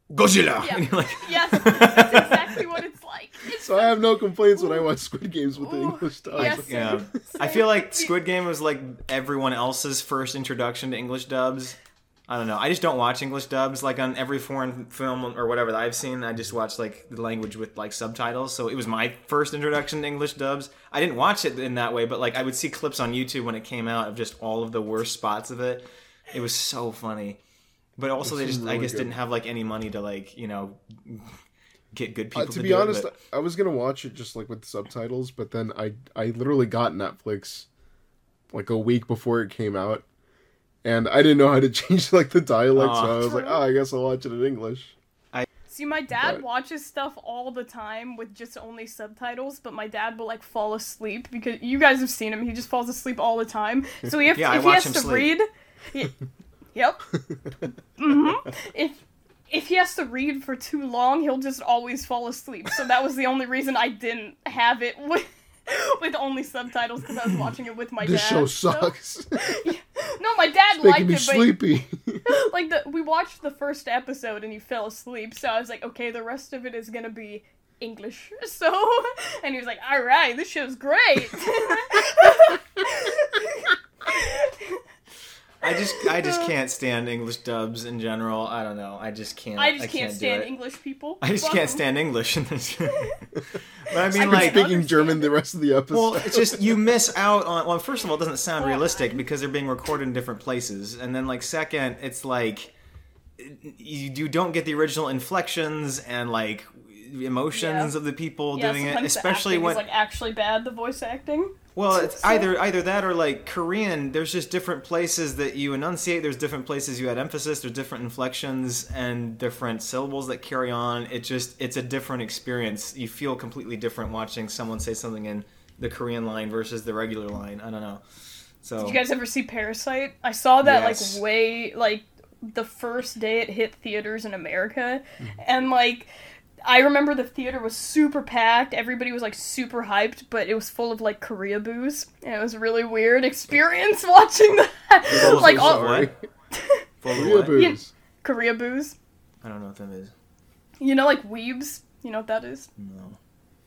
Godzilla, Yeah. and you're like, Yes, that's exactly what it's like. It's So I have no complaints when I watch Squid Games with the Ooh, English dub. yes. yeah. I feel like Squid Game was like everyone else's first introduction to English dubs. I don't know. I just don't watch English dubs like on every foreign film or whatever that I've seen. I just watch like the language with like subtitles. So it was my first introduction to English dubs. I didn't watch it in that way, but like I would see clips on YouTube when it came out of just all of the worst spots of it. It was so funny. But also they It's just I really guess good. didn't have like any money to like, you know, get good people Uh, to, to do be it, honest, but- I was gonna watch it just like with subtitles, but then I I literally got Netflix like a week before it came out, and I didn't know how to change like the dialect, so Aw. I was like, oh, I guess I'll watch it in English. See, my dad But- watches stuff all the time with just only subtitles, but my dad will like fall asleep because you guys have seen him. He just falls asleep all the time. So we have Yeah, I if he watch has him to sleep. read. y- yep. hmm If if he has to read for too long, he'll just always fall asleep. So that was the only reason I didn't have it with with only subtitles because I was watching it with my This dad. show so- sucks, No, my dad liked making me it, but sleepy. like the we watched the first episode and he fell asleep so i was like okay the rest of it is gonna be english so and he was like all right this show's great I just I just can't stand English dubs in general. I don't know. I just can't. i just can't, do stand it. english people I just Fuck can't 'em. stand English in this. but I mean, can like, speak- Speaking German the rest of the episode. well, it's just you miss out on. Well, first of all, it doesn't sound realistic because they're being recorded in different places, and then like second, it's like you, you don't get the original inflections and like emotions Yeah. of the people yeah, doing it, sometimes the especially acting when is, like actually bad the voice acting Well, it's So- either either that or like Korean. There's just different places that you enunciate. There's different places you add emphasis. There's different inflections and different syllables that carry on. It just it's a different experience. You feel completely different watching someone say something in the Korean line versus the regular line. I don't know. So Did you guys ever see Parasite? I saw that Oh. Yes. like way like the first day it hit theaters in America, and like I remember the theater was super packed. Everybody was like super hyped, but it was full of like Korea booze, and it was a really weird experience watching that. Full of like what? all Full of Korea what? booze. Korea booze, I don't know what that is. you know, like weebs. You know what that is? No.